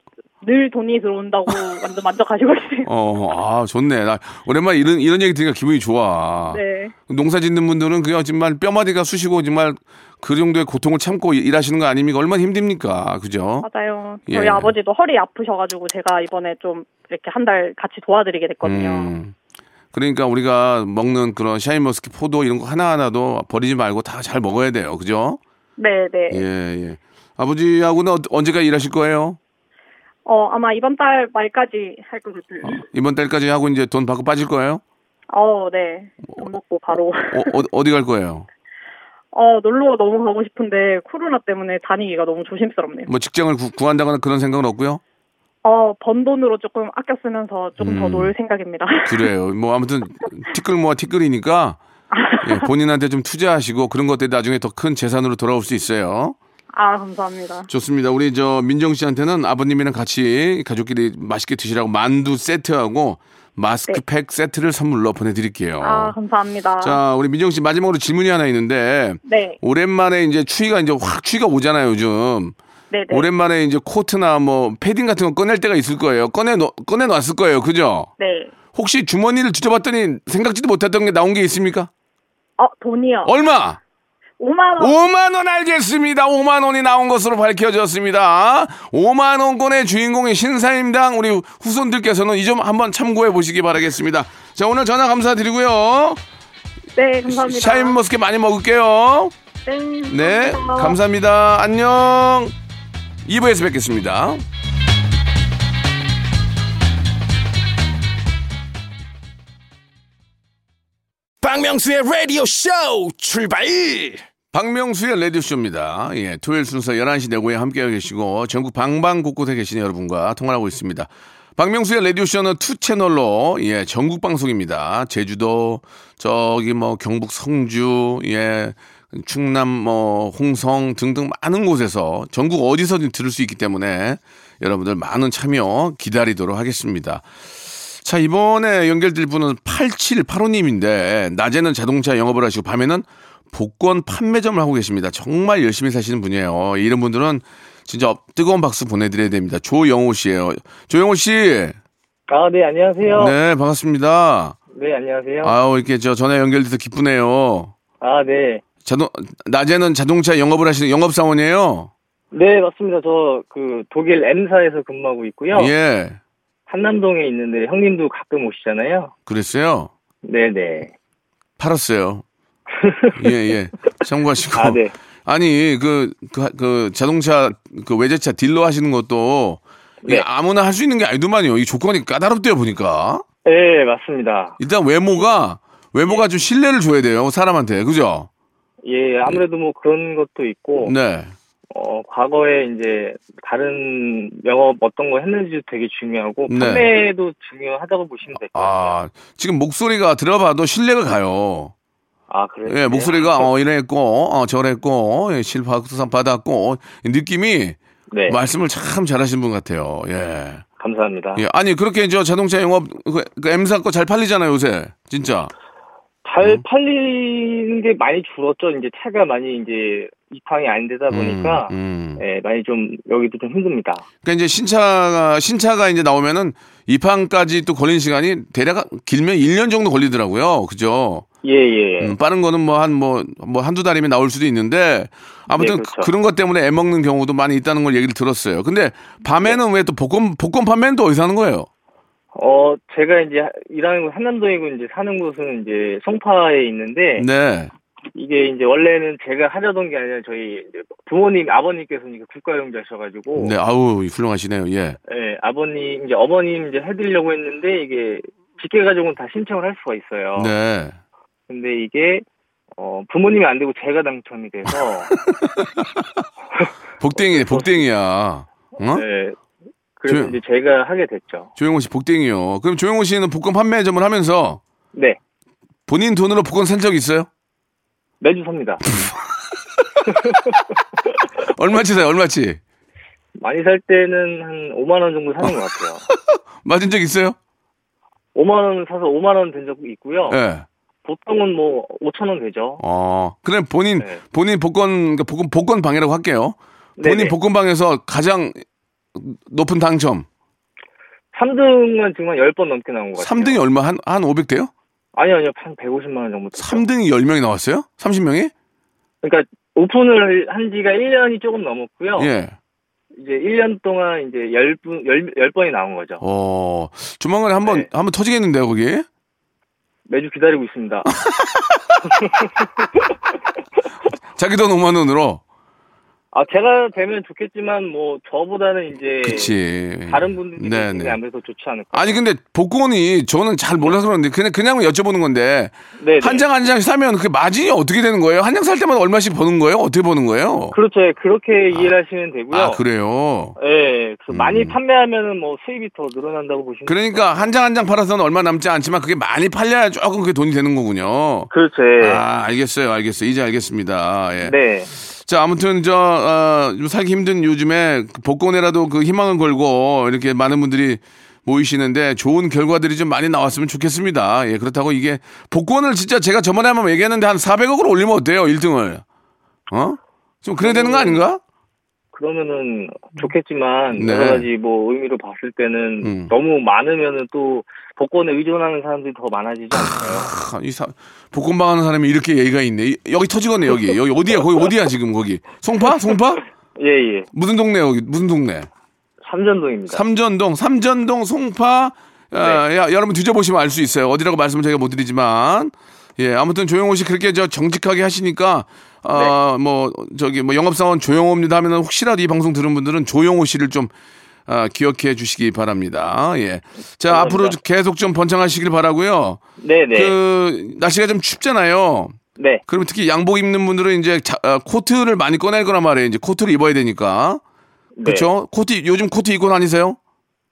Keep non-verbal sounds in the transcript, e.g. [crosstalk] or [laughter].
늘 돈이 들어온다고 완전 만족하시고 계세요. 어, 아 좋네. 나 오랜만에 이런 이런 얘기 들으니까 기분이 좋아. 네. 농사 짓는 분들은 그냥 정말 뼈마디가 쑤시고 정말 그 정도의 고통을 참고 일- 일하시는 거 아닙니까? 얼마나 힘듭니까? 그죠? 맞아요. 예. 저희 아버지도 허리 아프셔가지고 제가 이번에 좀 이렇게 한 달 같이 도와드리게 됐거든요. 음. 그러니까 우리가 먹는 그런 샤인머스키 포도 이런 거 하나하나도 버리지 말고 다 잘 먹어야 돼요. 그죠? 네, 네. 예, 예. 아버지하고는 어- 언제까지 일하실 거예요? 어, 아마 이번 달 말까지 할 것 같아요. 이번 달까지 하고 이제 돈 받고 빠질 거예요? 어, 네. 밥 먹고 바로. 어, 어, 어디 갈 거예요? 어, 놀러 너무 가고 싶은데 코로나 때문에 다니기가 너무 조심스럽네요. 뭐 직장을 구, 구한다거나 그런 생각은 없고요? 어, 번 돈으로 조금 아껴 쓰면서 조금 음. 더 놀 생각입니다. [laughs] 그래요. 뭐 아무튼 티끌 모아 티끌이니까 예, 본인한테 좀 투자하시고 그런 것들이 나중에 더 큰 재산으로 돌아올 수 있어요. 아, 감사합니다. 좋습니다. 우리 저 민정 씨한테는 아버님이랑 같이 가족끼리 맛있게 드시라고 만두 세트하고 마스크팩 세트를 선물로 보내드릴게요. 네. 아, 감사합니다. 어. 자, 우리 민정 씨 마지막으로 질문이 하나 있는데 네. 오랜만에 이제 추위가 이제 확 추위가 오잖아요 요즘. 네, 네. 오랜만에 이제 코트나 뭐 패딩 같은 거 꺼낼 때가 있을 거예요. 꺼내 놓- 꺼내 놨을 거예요. 그죠? 네. 혹시 주머니를 뒤져봤더니 생각지도 못했던 게 나온 게 있습니까? 어, 돈이요. 얼마? 5만 원. 5만 원 알겠습니다. 5만 원이 나온 것으로 밝혀졌습니다. 5만 원권의 주인공이 신사임당 우리 후손들께서는 이 점 한번 참고해 보시기 바라겠습니다. 자 오늘 전화 감사드리고요. 네, 감사합니다. 샤인머스켓 많이 먹을게요. 네 감사합니다. 안녕. 2부에서 뵙겠습니다. 박명수의 라디오 쇼 출발! 박명수의 레디쇼입니다. 예, 토요일 순서 11시 내고에 함께하고 계시고 전국 방방 곳곳에 계신 여러분과 통화하고 있습니다. 박명수의 레디쇼는 투 채널로 예, 전국 방송입니다. 제주도 저기 뭐 경북 성주 예 충남 뭐 홍성 등등 많은 곳에서 전국 어디서든 들을 수 있기 때문에 여러분들 많은 참여 기다리도록 하겠습니다. 자, 이번에 연결될 분은 8785님인데, 낮에는 자동차 영업을 하시고, 밤에는 복권 판매점을 하고 계십니다. 정말 열심히 사시는 분이에요. 이런 분들은 진짜 업- 뜨거운 박수 보내드려야 됩니다. 조영호 씨예요 조영호 씨. 아, 네, 안녕하세요. 네, 네, 반갑습니다. 안녕하세요. 아, 아우, 이렇게 저 전화 연결돼서 기쁘네요. 네. 자동, 낮에는 자동차 영업을 하시는 영업사원이에요. 네, 맞습니다. 저, 그, 독일 M사에서 근무하고 있고요. 예. 한남동에 있는데, 형님도 가끔 오시잖아요. 그랬어요. 네네. [laughs] 팔았어요. 예, 예. 참고하시고. 아, 네. 아니 그 그 자동차 그 외제차 딜러 하시는 것도 이게 네. 아무나 할 수 있는 게 아니더만요. 이 조건이 까다롭대요 보니까 네, 맞습니다. 일단 외모가 외모가 좀 신뢰를 줘야 돼요 사람한테 그죠? 예, 아무래도 뭐 그런 것도 있고, 네. 어, 과거에 이제, 다른 영업 어떤 거 했는지도 되게 중요하고, 네. 판매도 중요하다고 보시면 될 것아 같아요. 지금 목소리가 들어봐도 신뢰가 가요. 아, 그래요? 예 목소리가 어 이랬고 어 저랬고 예, 실박수상 받았고 이 느낌이 네, 말씀을 참 잘하신 분 같아요. 예. 감사합니다. 예 아니 그렇게 저 자동차 영업 그, 그 M사 거 잘 팔리잖아요 요새 진짜. 잘 음. 팔리는 게 많이 줄었죠. 이제 차가 많이 이제 입항이 안 되다 보니까 음, 음. 예, 많이 좀 여기도 좀 힘듭니다. 그러니까 이제 신차가 신차가 이제 나오면은 입항까지 또 걸린 시간이 대략 길면 1년 정도 걸리더라고요. 그죠? 예, 예. 음, 빠른 거는 뭐 한 뭐 뭐 한두 달이면 나올 수도 있는데 아무튼 네, 그렇죠. 그- 그런 것 때문에 애 먹는 경우도 많이 있다는 걸 얘기를 들었어요. 근데 밤에는 왜 또 복권 복권 판매는 또 어디서 하는 거예요? 어, 제가 이제 일하는 곳 한남동이고 이제 사는 곳은 이제 송파에 있는데 네. 이게 이제 원래는 제가 하려던 게 아니라 저희 이제 부모님 아버님께서 이제 국가용자셔가지고 네. 아우, 훌륭하시네요. 예. 예, 아버님 이제 어머님 이제 해드리려고 했는데 이게 직계 가족은 다 신청을 할 수가 있어요. 네. 근데 이게 어, 부모님이 안 되고 제가 당첨이 [laughs] 돼서 복댕이 복댕이야. 어? 네. 그래서 조용- 이제 제가 하게 됐죠. 조영호 씨 복댕이요. 그럼 조영호 씨는 복권 판매점을 하면서 네. 본인 돈으로 복권 산 적 있어요? 매주 삽니다. 얼마치 사요? 얼마치? 많이 살 때는 한 5만원 정도 사는 것 [laughs] 같아요. 맞은 적 있어요? 5만원 사서 5만원 된 적도 있고요. 예. 보통은 뭐 5천원 되죠. 어. 그래 본인 네. 본인 복권 그러니까 복권 복권 방이라고 할게요. 본인 네네. 복권 방에서 가장 높은 당첨. 3등은 지금 한 10번 넘게 나온 것 같아요. 3등이 얼마 한 한 500대요? 아니요, 아니요. 한 150만원 정도. 됐죠. 3등이 10명이 나왔어요? 30명이? 그러니까 오픈을 한 지가 1년이 조금 넘었고요. 예. 이제 1년 동안 이제 10분, 10, 번이 나온 거죠. 어. 조만간에 한번 네. 한번 터지겠는데요, 거기. 매주 기다리고 있습니다. [laughs] 자기 돈 5만 원으로. 아, 제가 되면 좋겠지만 뭐 저보다는 이제 그치. 네. 다른 분들이 네, 네. 아무래도 좋지 않을까. 아니 근데 복권이 저는 잘 몰라서 그러는데 그냥 그냥 여쭤보는 건데 네네. 한 장 한 장 사면 그 마진이 어떻게 되는 거예요? 한 장 살 때마다 얼마씩 버는 거예요? 어떻게 버는 거예요? 그렇죠. 예, 그렇게 이해를 하시면 되고요. 아 그래요. 예, 그래서 음. 많이 판매하면은 뭐 수입이 더 늘어난다고 보시면. 그러니까 한 장 한 장 팔아서는 얼마 남지 않지만 그게 많이 팔려야 조금 그게 돈이 되는 거군요. 그렇죠. 예. 아 알겠어요, 알겠어요. 이제 알겠습니다. 예. 네, 자 아무튼 저 어, 요 살기 힘든 요즘에 그 복권에라도 그 희망을 걸고 이렇게 많은 분들이 모이시는데 좋은 결과들이 좀 많이 나왔으면 좋겠습니다. 예 그렇다고 이게 복권을 진짜 제가 저번에 한번 얘기했는데 한 400억으로 올리면 어때요? 1등을 어? 좀 그래야 되는 거 아닌가? 그러면은 좋겠지만 네. 여러 가지 뭐 의미로 봤을 때는 음. 너무 많으면은 또 복권에 의존하는 사람들이 더 많아지지 않나요? 캬, 이 사, 복권방 하는 사람이 이렇게 예의가 있네. 이- 여기 터지겠네 여기. 여기 어디야? 거기 어디야 지금 거기? 송파? 송파? 예, 예. 무슨 동네 여기? 무슨 동네? 삼전동입니다. 삼전동, 삼전동 송파. 아, 네. 야, 여러분 뒤져보시면 알 수 있어요. 어디라고 말씀을 저희가 못 드리지만. 예, 아무튼 조영호 씨 그렇게 저 정직하게 하시니까, 아, 네. 뭐, 저기, 뭐, 영업사원 조영호입니다 하면 혹시라도 이 방송 들은 분들은 조영호 씨를 좀, 아, 기억해 주시기 바랍니다. 예. 자, 감사합니다. 앞으로 계속 좀 번창하시길 바라고요 네, 네, 그, 날씨가 좀 춥잖아요. 네, 그러면 특히 양복 입는 분들은 이제 자- 아, 코트를 많이 꺼낼 거란 말이에요. 이제 코트를 입어야 되니까. 네. 그렇죠 코트, 요즘 코트 입고 다니세요?